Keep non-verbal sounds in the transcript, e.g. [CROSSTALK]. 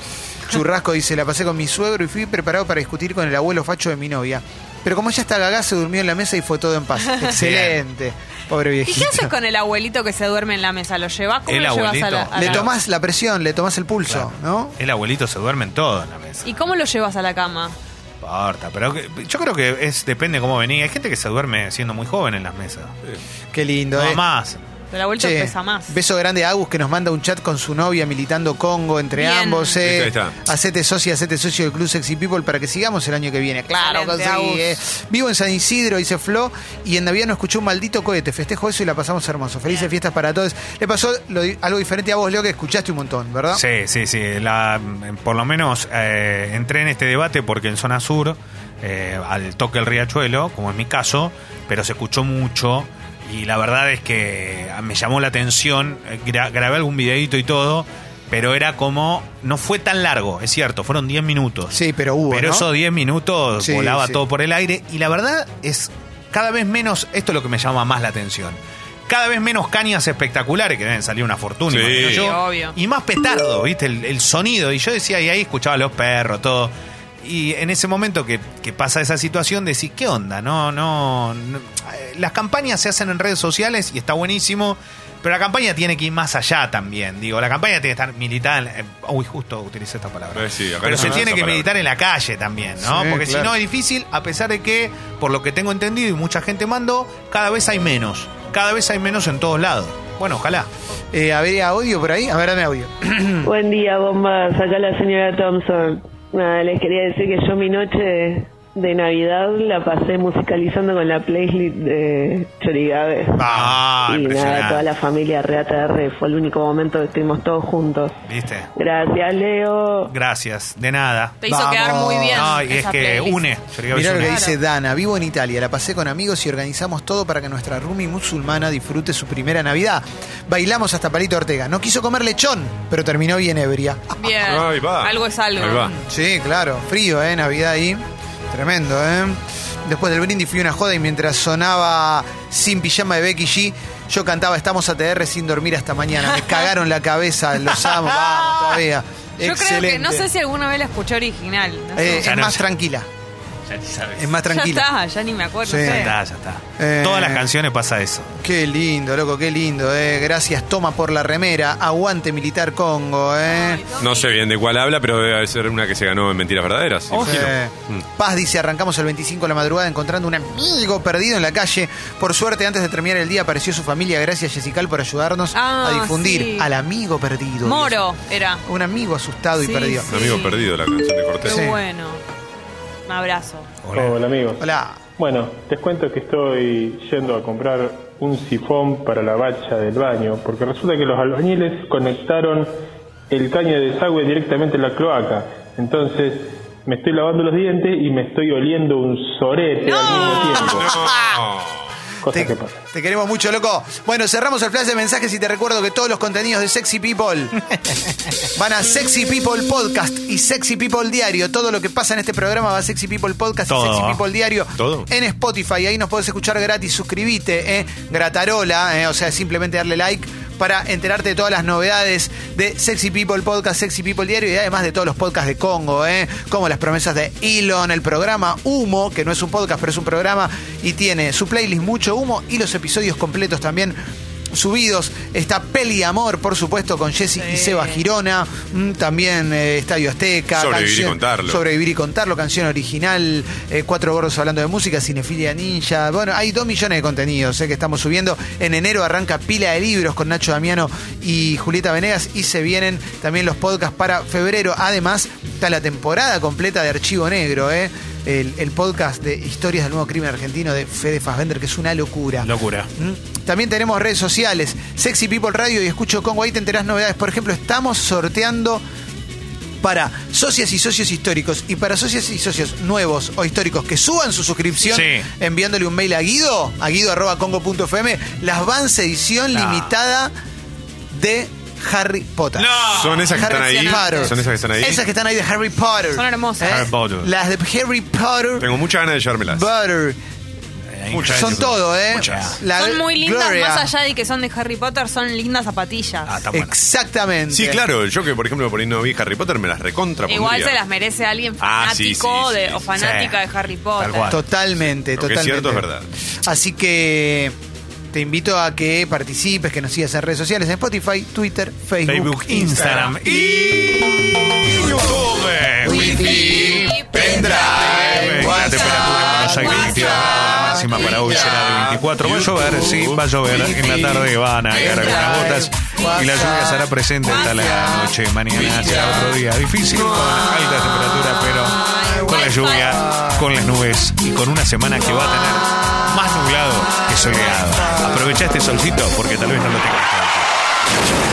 Churrasco dice, la pasé con mi suegro y fui preparado para discutir con el abuelo facho de mi novia. Pero como ya está gagá, se durmió en la mesa y fue todo en [LAUGHS] paz. Excelente. Pobre ¿Y viejito. qué haces con el abuelito que se duerme en la mesa? ¿Lo llevas? ¿Cómo ¿El lo llevas a la, abuelito? a Le la- tomás la presión, le tomás el pulso, ¿no? El abuelito se duerme en todo en la mesa. ¿Y cómo lo llevas a la cama? No importa, pero que- yo creo que es depende cómo venía. Hay gente que se duerme siendo muy joven en las mesas. Qué lindo, ¿eh? Mamás. De la vuelta Che, pesa más. Beso grande a Agus que nos manda un chat con su novia militando Congo entre Bien. ambos. eh. Ahí está. Hacete socio, hacete socio del Club Sexy People para que sigamos el año que viene. Claro, que Excelente, sí, Agus. eh. Vivo en San Isidro, dice Flo, y en Navidad no escuchó un maldito cohete. Festejo eso y la pasamos hermoso. Felices fiestas para todos. Le pasó lo di- algo diferente a vos, Leo, que escuchaste un montón, ¿verdad? Sí, sí, sí. La- por lo menos eh, entré en este debate porque en zona sur, eh, al toque el riachuelo, como es mi caso, pero se escuchó mucho y la verdad es que ah, me llamó la atención. Eh, gra- grabé algún videito y todo, pero era como. No fue tan largo, es cierto, fueron 10 minutos. Sí, pero hubo. Pero ¿no? esos 10 minutos Sí, volaba sí. todo por el aire y la verdad es cada vez menos, esto es lo que me llama más la atención, cada vez menos cañas espectaculares que deben salir una fortuna, Sí. imagino yo, Sí, obvio. y más petardo, ¿viste? El, el sonido. Y yo decía, y ahí escuchaba a los perros, todo. Y en ese momento que, que pasa esa situación, decís, ¿qué onda? No, no, no. Las campañas se hacen en redes sociales y está buenísimo, pero la campaña tiene que ir más allá también. Digo, la campaña tiene que estar militar. en- eh, Uy, justo utilicé esta palabra. Eh, sí, acá pero no se se tiene usa que palabra. militar en la calle también, ¿no? Sí, Porque si claro. no es difícil, a pesar de que, por lo que tengo entendido y mucha gente mandó, cada vez hay menos. Cada vez hay menos en todos lados. Bueno, ojalá. Eh, a ver, audio por ahí. A ver, dame audio. Mm. Buen día, bombas. Acá la señora Thompson. Nada, les quería decir que yo mi noche de Navidad la pasé musicalizando con la playlist de Chorigabe. Ah, y nada, impresionante. toda la familia re ATR. Fue el único momento que estuvimos todos juntos. ¿Viste? Gracias, Leo. Gracias, de nada. Te hizo quedar muy bien. No, y es esa que playlist. une. Frigabe Mirá es lo que una. dice Dana, vivo en Italia, la pasé con amigos y organizamos todo para que nuestra roomie musulmana disfrute su primera Navidad. Bailamos hasta Palito Ortega. No quiso comer lechón, pero terminó bien ebria. Bien. Ahí va. Algo es algo. Ahí va. Sí, claro, frío, ¿eh? Navidad ahí. Tremendo, ¿eh? Después del brindis fui una joda y mientras sonaba Sin Pijama de Becky G, yo cantaba Estamos ATR sin dormir hasta mañana. [LAUGHS] Me cagaron la cabeza, los amo, vamos todavía. Yo creo que, no sé Excelente. si alguna vez la escuché original. no sé. Eh, Ya es no más sé. tranquila, es más tranquila. Ya está, ya ni me acuerdo. Sí. no sé. Ya está, ya está. Eh. Todas las canciones pasa eso. Qué lindo, loco, qué lindo, eh. Gracias, toma por la remera. Aguante militar Congo, eh. No sé bien de cuál habla, pero debe ser una que se ganó en Mentiras Verdaderas. imagino. Eh, Mm. Paz dice, arrancamos el 25 de la madrugada encontrando un amigo perdido en la calle. Por suerte, antes de terminar el día apareció su familia. Gracias, Jessical, por ayudarnos Ah, a difundir sí. al amigo perdido. Moro era. Un amigo asustado Sí, y perdido. Un amigo Sí. perdido, la canción de Qué Cortés. bueno. Un abrazo. Hola amigos. Hola. Bueno, les cuento que estoy yendo a comprar un sifón para la bacha del baño, porque resulta que los albañiles conectaron el caño de desagüe directamente a la cloaca. Entonces, me estoy lavando los dientes y me estoy oliendo un sorete al mismo tiempo. Cosa que pasa. Te queremos mucho, loco. Bueno, cerramos el flash de mensajes y te recuerdo que todos los contenidos de Sexy People van a Sexy People Podcast y Sexy People Diario. Todo lo que pasa en este programa va a Sexy People Podcast Todo. y Sexy People Diario Todo. en Spotify. Ahí nos podés escuchar gratis. Suscribite, eh. gratarola, eh. o sea, simplemente darle like para enterarte de todas las novedades de Sexy People Podcast, Sexy People Diario y además de todos los podcasts de Congo, eh, como las promesas de Elon, el programa Humo, que no es un podcast, pero es un programa y tiene su playlist Mucho Humo y los episodios completos también subidos. Está Peli Amor, por supuesto, con Jessy y Seba Girona, Mm, también eh, Estadio Azteca, Sobrevivir y contarlo. sobre Sobrevivir y Contarlo, canción original, eh, Cuatro Gordos hablando de música, Cinefilia Ninja. Bueno, hay dos millones de contenidos eh, que estamos subiendo. En enero arranca Pila de Libros con Nacho Damiano y Julieta Venegas y se vienen también los podcasts para febrero. Además, está la temporada completa de Archivo Negro, eh, el, el podcast de Historias del Nuevo Crimen Argentino de Fede Fassbender, que es una locura. Locura. ¿Mm? También tenemos redes sociales, Sexy People Radio y Escucho Congo, ahí te enterás novedades. Por ejemplo, estamos sorteando para socias y socios históricos y para socias y socios nuevos o históricos que suban su suscripción Sí. enviándole un mail a Guido, a guido.congo.fm, las Vans edición No. limitada de Harry Potter. No. Son esas que Harry están ahí. Potter. Son esas que están ahí. Esas que están ahí de Harry Potter. ¿Eh? Son hermosas. Harry Potter. Las de Harry Potter. Tengo muchas ganas de llevármelas. Butter. Muchas Son gracias. todo, ¿eh? Muchas. La son muy lindas, Gloria. más allá de que son de Harry Potter, son lindas zapatillas. Ah, está bueno. Exactamente. Sí, claro. Yo que, por ejemplo, por ahí no vi Harry Potter, me las recontra Igual pondría. se las merece alguien Ah, sí, sí, fanático sí, de, o sí. fanática Sí. de Harry Potter. Tal cual. Totalmente, Lo que totalmente. es cierto es verdad. Así que te invito a que participes, que nos sigas en redes sociales, en Spotify, Twitter, Facebook, Facebook, Instagram y YouTube. Wifi, La temperatura en Buenos Aires 22 de la máxima para hoy será de 24. Va a llover, sí, va a llover. En la tarde van a caer algunas gotas y la lluvia será presente hasta la noche. Mañana será otro día difícil con alta temperatura, pero con la lluvia, con las nubes y con una semana que va a tener más nublado que soleado. Aprovecha este solcito porque tal vez no lo tengas.